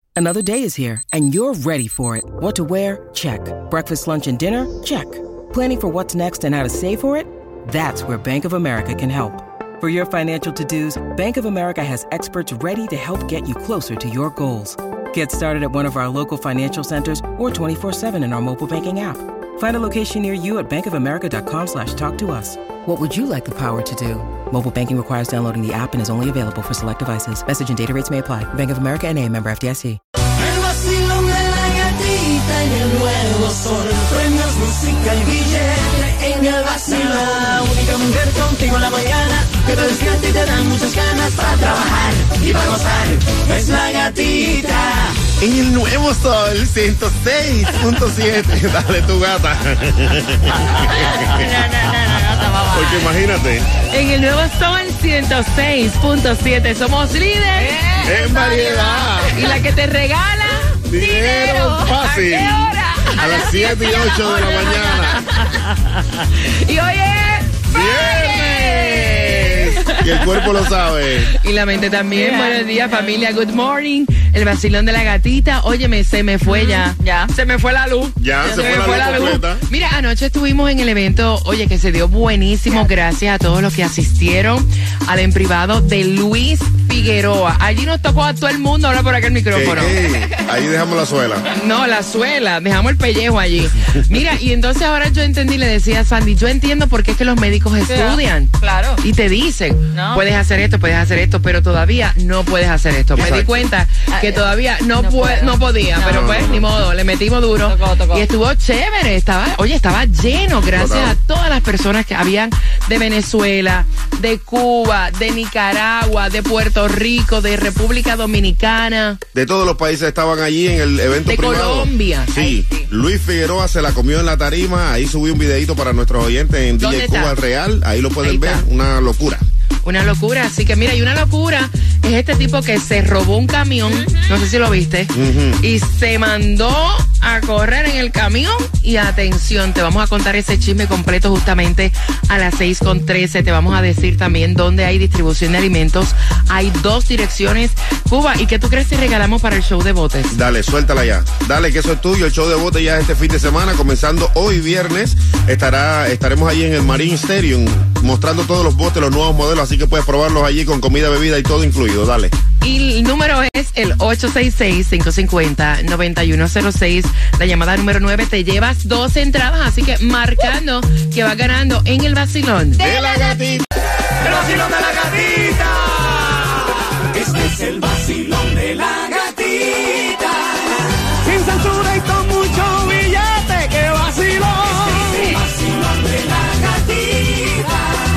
Another day is here and you're ready for it. What to wear? Check. Breakfast, lunch, and dinner? Check. Planning for what's next and how to save for it? That's where Bank of America can help. For your financial to-dos, Bank of America has experts ready to help get you closer to your goals. Get started at one of our local financial centers or 24-7 in our mobile banking app. Find a location near you at bankofamerica.com slash talk to us. What would you like the power to do? Mobile banking requires downloading the app and is only available for select devices. Message and data rates may apply. Bank of America and a member FDIC. El vacilón de la gatita y el nuevo sol. Premios, música y billete en el vacilón. La única mujer contigo en la mañana que te despierta y te da muchas ganas para trabajar y para gozar. Es la gatita. En el nuevo sol 106.7. Dale tu gata. Porque imagínate, En el nuevo Sol 106.7 somos líderes en variedad, y la que te regala dinero fácil. ¿a qué hora? A las 7 y 8 de la mañana. y oye Viernes. Que el cuerpo lo sabe. y la mente también. Buenos días familia, good morning. El vacilón de la gatita, óyeme, se me fue ya. Ya. Se me fue la luz. Ya, se fue la luz completa. Mira, anoche estuvimos en el evento, oye, que se dio buenísimo. Gracias a todos los que asistieron al en privado de Luis Figueroa. Allí nos tocó a todo el mundo ahora por acá el Que- micrófono. que ahí dejamos la suela. No, la suela, dejamos el pellejo allí. Mira, y entonces ahora yo entendí, le decía a Sandy, yo entiendo por qué es que los médicos estudian. Claro. Y te dicen, No. puedes hacer esto, puedes hacer esto, pero todavía no puedes hacer esto. Me di Exacto. cuenta que Ah, todavía no, no pue- puedo. no podía, No. pero pues ni modo, le metimos duro. Tocó, tocó. Y estuvo chévere, estaba, oye, estaba lleno, gracias Total. a todas las personas que habían de Venezuela, de Cuba, de Nicaragua, de Puerto Rico, de República Dominicana. De todos los países estaban allí en el evento De privado. Colombia. Sí. Luis Figueroa se la comió en la tarima. Ahí subí un videito para nuestros oyentes en ¿Dónde DJ está? Cuba Real. Ahí lo pueden Ahí ver. está. Una locura. Una locura. Así que mira, y una locura es este tipo que se robó un camión, no sé si lo viste, y se mandó a correr en el camión. Y atención, te vamos a contar ese chisme completo justamente a las 6.13. Te vamos a decir también dónde hay distribución de alimentos. Hay dos direcciones, Cuba. ¿Y qué tú crees si regalamos para el show de botes? Dale, suéltala ya. Dale, que eso es tuyo. El show de bote ya es este fin de semana, comenzando hoy viernes. Estará, estaremos allí en el Marine Stadium mostrando todos los botes, los nuevos modelos. Así que puedes probarlos allí con comida, bebida y todo incluido. Dale. Y el número es el 866-550-9106. La llamada número 9 te llevas dos entradas, así que marcando que va ganando en el vacilón. De la gatita. El vacilón de la gatita. Este es el vacilón de la gatita. Sin censura y con mucho billete, que vacilón. Este es el vacilón de la gatita.